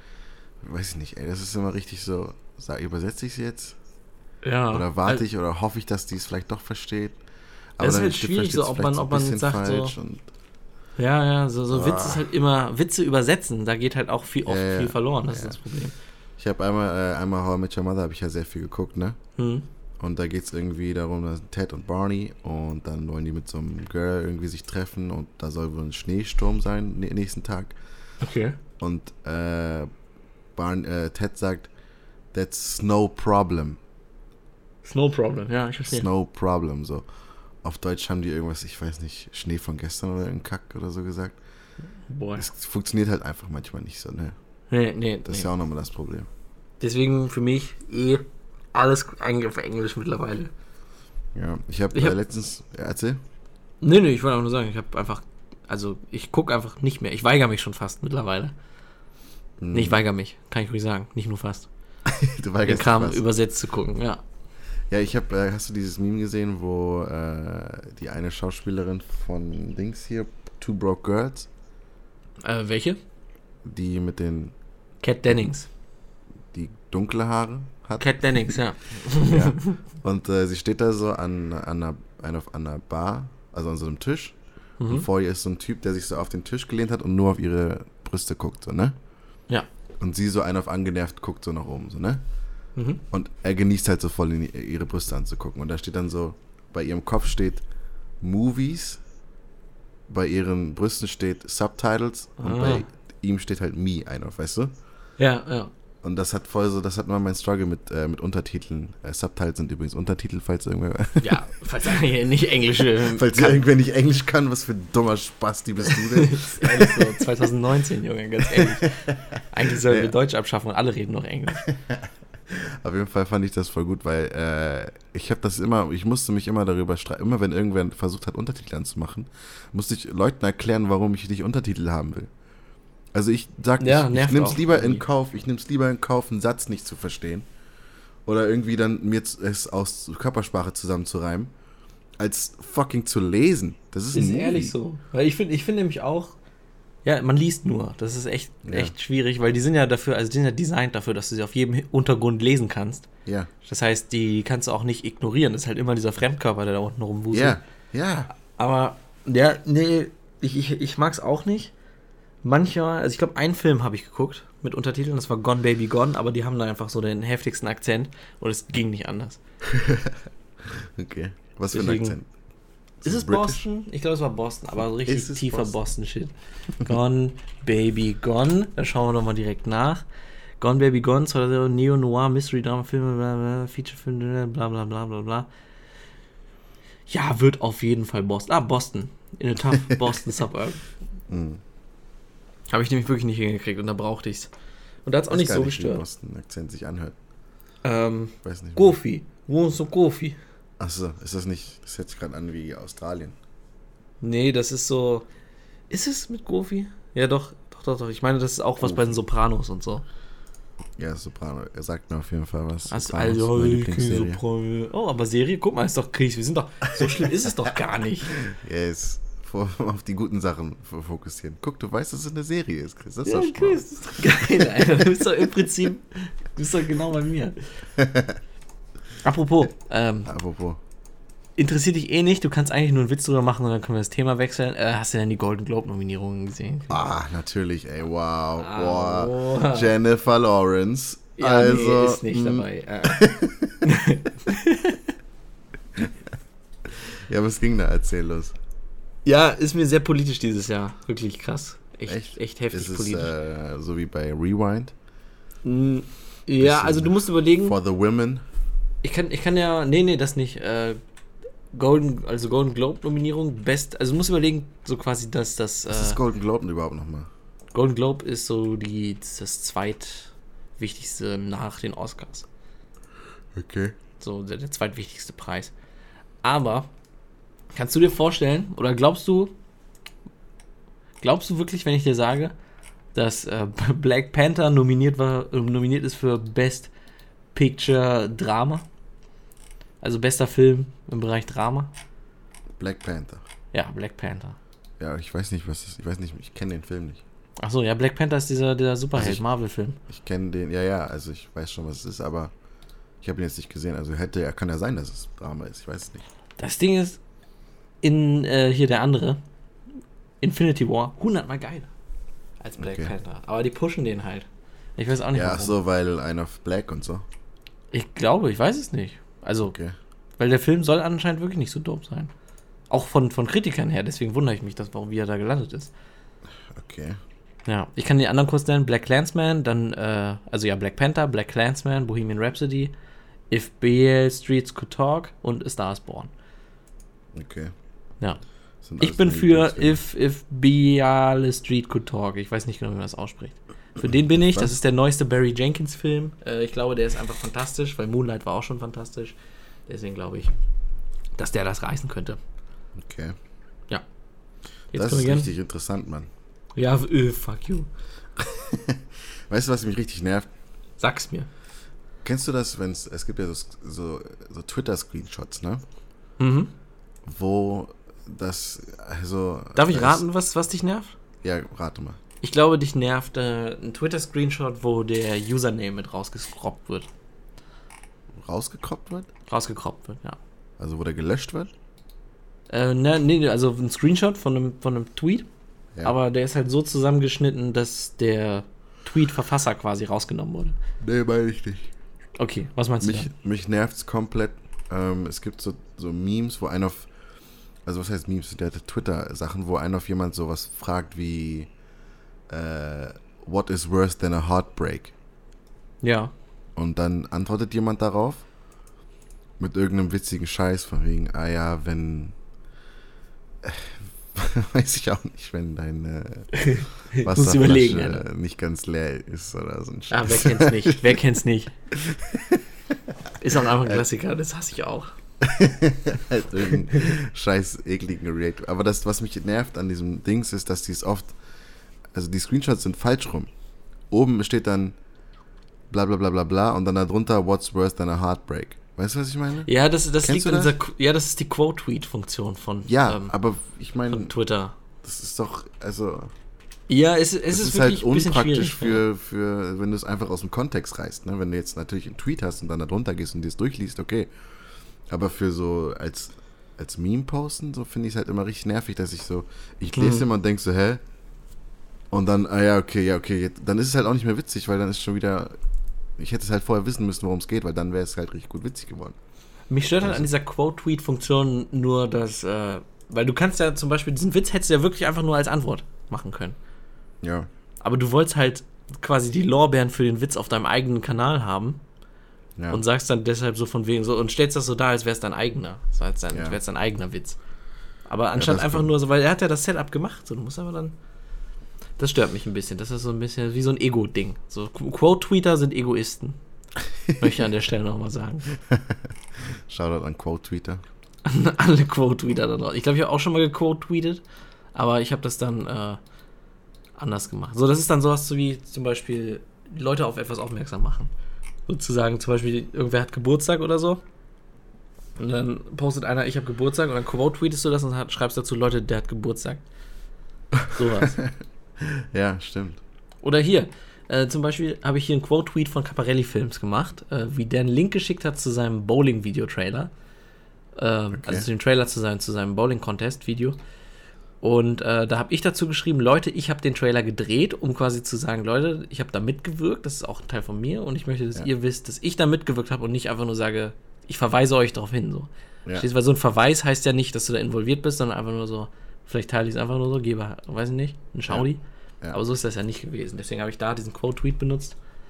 weiß ich nicht, ey, das ist immer richtig so, sag, übersetze ich es jetzt? ja. Oder warte Also- ich oder hoffe ich, dass die es vielleicht doch versteht? ist dann halt steht- schwierig so, versteht's ob vielleicht man- ein ob man bisschen sagt so- falsch und, Ja, ja, so, so Witz Ah. ist halt immer, Witze übersetzen, da geht halt auch viel, oft Ja, ja, viel verloren, das ja. ist das Problem. ich habe einmal, äh, einmal How I Met Your Mother, habe ich ja sehr viel geguckt, ne? Hm. Und da geht es irgendwie darum, dass Ted und Barney und dann wollen die mit so einem Girl irgendwie sich treffen und da soll wohl ein Schneesturm sein nä- nächsten Tag. Okay. Und äh, Barn, äh, Ted sagt, that's no problem. Snow Problem, ja, ich verstehe. Snow Problem, so. Auf Deutsch haben die irgendwas, ich weiß nicht, Schnee von gestern oder irgendein Kack oder so gesagt. Boah. Es funktioniert halt einfach manchmal nicht so, ne? Nee, nee, Das nee. ist ja auch nochmal das Problem. Deswegen für mich eh alles eigentlich auf Englisch mittlerweile. Ja, ich habe Ich äh, hab- letztens, ja, erzähl, Nee, nee, ich wollte auch nur sagen, ich habe einfach, also ich gucke einfach nicht mehr, ich weigere mich schon fast mittlerweile. Nee, ich weigere mich, kann ich ruhig sagen, nicht nur fast. Hm, du Den weigerst dich Kram was. übersetzt zu gucken, ja. Ja, ich habe, äh, hast du dieses Meme gesehen, wo äh, die eine Schauspielerin von Dings hier, Two Broke Girls, Äh, welche? die mit den, Cat Dennings. die dunkle Haare hat? Cat Dennings, ja. Ja. Und äh, sie steht da so an, an, einer, einer, an einer Bar, also an so einem Tisch. Mhm. Und vor ihr ist so ein Typ, der sich so auf den Tisch gelehnt hat und nur auf ihre Brüste guckt, so, ne? Ja. Und sie so einen auf angenervt guckt, so nach oben, so, ne? Mhm. Und er genießt halt so voll, in i- ihre Brüste anzugucken. Und da steht dann so, bei ihrem Kopf steht Movies, bei ihren Brüsten steht Subtitles und Ah. bei ihm steht halt Me ein auf, weißt du? Ja, ja. Und das hat voll so, das hat mal mein Struggle mit, äh, mit Untertiteln. Äh, Subtitles sind übrigens Untertitel, falls irgendwer, Ja, falls ihr nicht englische falls hier irgendwer nicht Englisch kann, was für ein dummer Spasti bist du denn? Das ist ehrlich so, 2019, Junge, ganz ehrlich. Eigentlich sollen wir Ja. Deutsch abschaffen und alle reden noch Englisch. Auf jeden Fall fand ich das voll gut, weil äh, ich habe das immer, ich musste mich immer darüber streiten, immer wenn irgendwer versucht hat, Untertitel anzumachen, musste ich Leuten erklären, warum ich nicht Untertitel haben will. Also ich sag, Ja, ich, ich nervt nimm's auch lieber in irgendwie. Kauf, ich nimm's lieber in Kauf, einen Satz nicht zu verstehen oder irgendwie dann mir z- es aus Körpersprache zusammenzureimen, als fucking zu lesen. Das ist, ein Ist Movie. ehrlich so. Weil ich finde ich find nämlich auch, ja, man liest nur. Das ist echt, Ja. echt schwierig, weil die sind ja dafür, also die sind ja designt dafür, dass du sie auf jedem Hi- Untergrund lesen kannst. Ja, Das heißt, die kannst du auch nicht ignorieren. Das ist halt immer dieser Fremdkörper, der da unten rumwuselt. ja, ja. Aber, ja, nee, ich, ich, ich mag's auch nicht. Manchmal, also ich glaube, einen Film habe ich geguckt mit Untertiteln, das war Gone Baby Gone, aber die haben da einfach so den heftigsten Akzent und es ging nicht anders. Okay. Was für ein Deswegen- Akzent. Ist es British? Boston? Ich glaube, es war Boston, aber so Ist richtig es tiefer Boston-Shit. gone, Baby, Gone. Da schauen wir nochmal direkt nach. Gone, Baby, Gone, 2000, Neo-Noir, Mystery-Drama-Filme, bla, bla, Feature-Filme, bla, bla, bla, bla, bla. Ja, wird auf jeden Fall Boston. Ah, Boston. In a tough Boston Suburb. Mhm. Habe ich nämlich wirklich nicht hingekriegt und da brauchte ich's. Und da hat's auch Weiß nicht gar so wie ein gestört. Boston-Akzent sich anhört. Ähm, Weiß nicht. Gofi. Wo ist so Gofi? Achso, ist das nicht, das hört sich gerade an wie Australien. Nee, das ist so. Ist es mit Gofi? Ja, doch, doch, doch, doch. Ich meine, das ist auch was bei den Sopranos und so. Ja, Soprano, er sagt mir auf jeden Fall was. Also, Sopranos ist also meine ich Lieblingsserie. Soprano. Oh, aber Serie, guck mal, ist doch Krieg. Wir sind doch. So schlimm ist es doch gar nicht. Yes, vor, auf die guten Sachen f- fokussieren. Guck, du weißt, dass es eine Serie ist, Chris. Das ist Ja, doch schon Krieg, mal das ist doch geil, Alter. Du bist doch im Prinzip. Du bist doch genau bei mir. Apropos, ähm, was. Apropos, interessiert dich eh nicht, du kannst eigentlich nur einen Witz drüber machen und dann können wir das Thema wechseln. Äh, hast du denn die Golden Globe-Nominierungen gesehen? Ah, natürlich, ey, wow. Ah, wow. wow. Jennifer Lawrence. Ja, also, nee, ist nicht mh, dabei. Äh, Ja, was ging da? Erzähl los. ja, ist mir sehr politisch dieses Jahr. Wirklich krass. Echt, echt? heftig Ist es politisch. äh, so wie bei Rewind? Mm, ja, bisschen also du musst überlegen. For the Women? Ich kann, ich kann ja. Nee, nee, das nicht. Äh, Golden, also Golden Globe-Nominierung, best. Also du musst überlegen, so quasi, dass das. Äh, Was ist Golden Globe denn überhaupt nochmal? Golden Globe ist so die, das zweitwichtigste nach den Oscars. Okay. So der, der zweitwichtigste Preis. Aber kannst du dir vorstellen, oder glaubst du, glaubst du wirklich, wenn ich dir sage, dass äh, Black Panther nominiert, war, äh, nominiert ist für Best Picture Drama? Also bester Film im Bereich Drama? Black Panther. Ja, Black Panther. Ja, ich weiß nicht, was das ist. Ich weiß nicht, ich kenne den Film nicht. Achso, ja, Black Panther ist dieser, dieser Superheld-Marvel-Film. Ich kenne den, ja, ja, also ich weiß schon, was es ist, aber ich habe ihn jetzt nicht gesehen. Also hätte, ja, kann ja sein, dass es Drama ist. Ich weiß es nicht. Das Ding ist, in äh, hier der andere, Infinity War, 100 mal geiler als Black Okay. Panther. Aber die pushen den halt. Ich weiß auch nicht, Ja, ach warum. so, weil einer auf Black und so. Ich glaube, ich weiß es nicht. Also, Okay. weil der Film soll anscheinend wirklich nicht so dope sein. Auch von, von Kritikern her, deswegen wundere ich mich, dass, warum wie er da gelandet ist. Okay. Ja, ich kann die anderen kurz nennen. Black Clansman, dann, äh, also ja, Black Panther, Black Clansman, Bohemian Rhapsody, If Beale Streets Could Talk und A Star is Born. Okay. Ja, Sind Ich alles bin meine für Lieblingsfilme. If, if Biale Street Could Talk. Ich weiß nicht genau, wie man das ausspricht. Für den bin ich. Das Was? ist der neueste Barry Jenkins-Film. Äh, ich glaube, der ist einfach fantastisch, weil Moonlight war auch schon fantastisch. Deswegen glaube ich, dass der das reißen könnte. Okay. Ja. Jetzt können Das ist wir gerne. richtig interessant, Mann. Ja, w- äh, fuck you. Weißt du, was mich richtig nervt? Sag's mir. Kennst du das, wenn es, es gibt ja so, so, so Twitter-Screenshots, ne? Mhm. Wo das, also... Darf ich das- raten, was, was dich nervt? Ja, rate mal. Ich glaube, dich nervt äh, ein Twitter-Screenshot, wo der Username mit rausgeskroppt wird. Rausgekroppt wird? Rausgekroppt wird, ja. Also wo der gelöscht wird? Äh, ne, nee, also ein Screenshot von einem, von einem Tweet. Ja. Aber der ist halt so zusammengeschnitten, dass der Tweet-Verfasser quasi rausgenommen wurde. Nee, meine ich nicht. Okay, was meinst Mich, du? mich nervt's komplett. Ähm, es gibt so, so Memes, wo einer auf... Also was heißt Memes? Der Twitter-Sachen, wo einer auf jemand sowas fragt wie... Äh, What is worse than a heartbreak? da? Ja. Und dann antwortet jemand darauf mit irgendeinem witzigen Scheiß von wegen, ah ja, wenn, weiß ich auch nicht, wenn deine musst überlegen, Alter. Wasserflasche nicht ganz leer ist oder so ein Scheiß. Ah, wer kennt's nicht? Wer kennt's nicht? Ist auch einfach ein Klassiker, das hasse ich auch. halt irgendeinen scheiß ekligen React. Aber das, was mich nervt an diesem Dings, ist, dass die es oft, also die Screenshots sind falsch rum. Oben steht dann bla bla bla bla bla und dann darunter, what's worse than a heartbreak. Weißt du, was ich meine? Ja, das, das Kennst liegt du an das? dieser. Qu- Ja, das ist die Quote-Tweet-Funktion von, Ja, ähm, aber ich meine, von Twitter. das ist doch, also Ja, es, es Es ist, ist, wirklich halt ein bisschen unpraktisch schwierig. ja. für, für, wenn du es einfach aus dem Kontext reißt. Ne? Wenn du jetzt natürlich einen Tweet hast und dann da drunter gehst und dir es durchliest, okay. Aber für so als, als Meme posten, so finde ich es halt immer richtig nervig, dass ich so, ich Mhm. lese immer und denk so, hä? Und dann, ah ja, okay, ja, okay, jetzt, dann ist es halt auch nicht mehr witzig, weil dann ist schon wieder, ich hätte es halt vorher wissen müssen, worum es geht, weil dann wäre es halt richtig gut witzig geworden. Mich stört halt an dieser Quote-Tweet-Funktion nur, dass. Äh, weil du kannst ja zum Beispiel diesen Witz hättest du ja wirklich einfach nur als Antwort machen können. Ja. Aber du wolltest halt quasi die Lorbeeren für den Witz auf deinem eigenen Kanal haben ja. und sagst dann deshalb so von wegen so und stellst das so dar, als wäre es dein eigener. So als dein, Ja. als wäre es dein eigener Witz. Aber anstatt das einfach stimmt. nur so, weil er hat ja das Setup gemacht, so du musst aber dann. Das stört mich ein bisschen. Das ist so ein bisschen wie so ein Ego-Ding. So Qu- Quote-Tweeter sind Egoisten. Möchte ich an der Stelle nochmal sagen. Shoutout an Quote-Tweeter. An alle Quote-Tweeter da draußen. Ich glaube, ich habe auch schon mal gequote-tweetet, aber ich habe das dann äh, anders gemacht. So, das ist dann sowas so wie zum Beispiel Leute auf etwas aufmerksam machen. Sozusagen, zum Beispiel, irgendwer hat Geburtstag oder so. Und dann postet einer, ich habe Geburtstag, und dann quote-tweetest du das und hat, schreibst dazu, Leute, der hat Geburtstag. Sowas. Ja, stimmt. Oder hier, äh, zum Beispiel habe ich hier einen Quote-Tweet von Caparelli Films gemacht, äh, wie der einen Link geschickt hat zu seinem Bowling-Videotrailer. Ähm, Okay. Also zu dem Trailer zu sein, zu seinem Bowling-Contest-Video. Und äh, da habe ich dazu geschrieben, Leute, ich habe den Trailer gedreht, um quasi zu sagen, Leute, ich habe da mitgewirkt, das ist auch ein Teil von mir und ich möchte, dass Ja. ihr wisst, dass ich da mitgewirkt habe und nicht einfach nur sage, ich verweise euch darauf hin. So. Ja. Verstehst du? Weil so ein Verweis heißt ja nicht, dass du da involviert bist, sondern einfach nur so, vielleicht teile ich es einfach nur so, gebe, weiß ich nicht, einen Schaudi. Ja. Ja. Aber so ist das ja nicht gewesen. Deswegen habe ich da diesen Quote-Tweet benutzt.